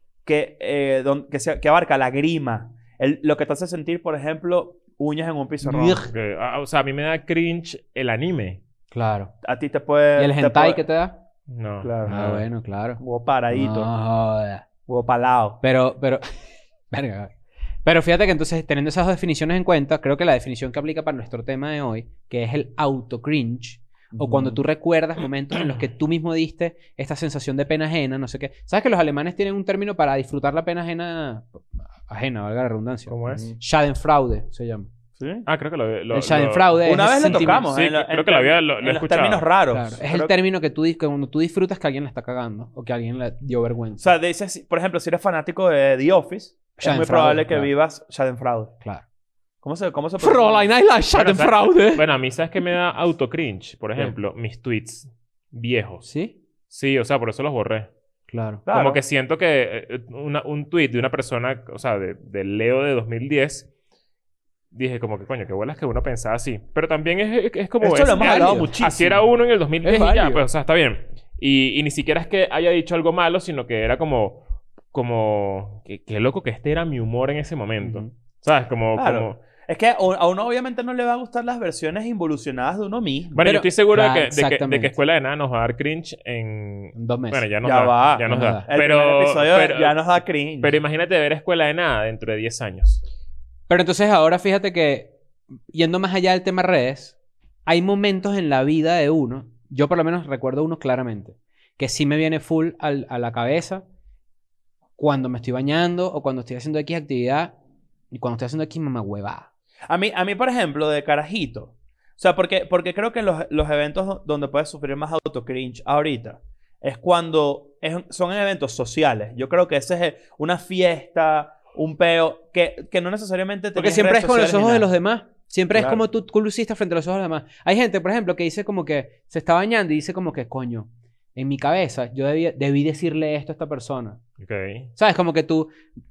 que, eh, don- que, se- que abarca la grima, el- lo que te hace sentir, por ejemplo, uñas en un pizarrón. Ugh. Que, ah, o sea, a mí me da cringe el anime. Claro. A ti te puede... ¿Y el Eh, te hentai puede- que te da? No. Claro. Ah, bueno, claro. Huevo paradito, No joda. huevo palado. Pero, pero. Verga. Pero fíjate que entonces, teniendo esas dos definiciones en cuenta, creo que la definición que aplica para nuestro tema de hoy, que es el auto-cringe, o cuando tú recuerdas momentos en los que tú mismo diste esta sensación de pena ajena, no sé qué. ¿Sabes que los alemanes tienen un término para disfrutar la pena ajena? Ajena, valga la redundancia. ¿Cómo es? Ujú. Schadenfraude se llama. ¿Sí? Ah, creo que lo... lo el Schadenfraude Una Pues, vez es ese lo sentimiento. tocamos. ¿eh? Sí, en lo- creo en que lo había- lo- lo en he los escuchado. términos raros. Claro, Es Creo- el término que tú dices que cuando tú disfrutas que alguien la está cagando o que alguien le dio O sea, vergüenza. dices, por ejemplo, si eres fanático de The Office, es muy Schadenfreude, probable que claro. vivas Schadenfreude. Claro. ¿Cómo se, cómo se Fräulein, I like Schadenfraude. Bueno, a mí sabes que me da auto-cringe. Por ejemplo, mis tweets viejos. ¿Sí? Sí, o sea, por eso los borré. Claro. Claro. Como que siento que eh, una- un tweet de una persona, o sea, de, de Leo de 2010... Dije como que, coño, qué bolas que uno pensaba así. Pero también es, es- es como... Esto es- lo hemos es- hablado válido. muchísimo. Así era uno en el 2010 y Es ya, válido. pues, o sea, está bien. Y, y ni siquiera es que haya dicho algo malo, sino que era como, como, qué, qué loco que este era mi humor en ese momento. Ujú. ¿Sabes? Como, Claro. como- Es que a a uno obviamente no le va a gustar las versiones involucionadas de uno mismo. Bueno, yo Pero- estoy seguro de Claro, que- de, que, de que, exactamente. Escuela de Nada nos va a dar cringe en... En dos meses. Bueno, ya nos Ya da. va, ya nos nos da. da. El primer Pero, episodio pero, ya nos da cringe. pero imagínate ver Escuela de Nada dentro de 10 años. Pero entonces ahora fíjate que, yendo más allá del tema redes, hay momentos en la vida de uno, yo por lo menos recuerdo uno claramente, que sí me viene full al- a la cabeza cuando me estoy bañando o cuando estoy haciendo X actividad y cuando estoy haciendo X mamá huevada. a, mí, a mí, por ejemplo, de carajito. O sea, porque, porque creo que los, los eventos do- donde puedes sufrir más autocringe ahorita es cuando es- son eventos sociales. Yo creo que ese es el- una fiesta, un peo, que, que no necesariamente Porque tenías siempre redes es con los sociales ni ojos de nada. los demás. Siempre es Claro. como tú, tú luciste frente a los ojos de los demás. Hay gente, por ejemplo, que dice como que se está bañando y dice como que, coño, en mi cabeza yo debí, debí decirle esto a esta persona. Ok. ¿Sabes? Como que tú...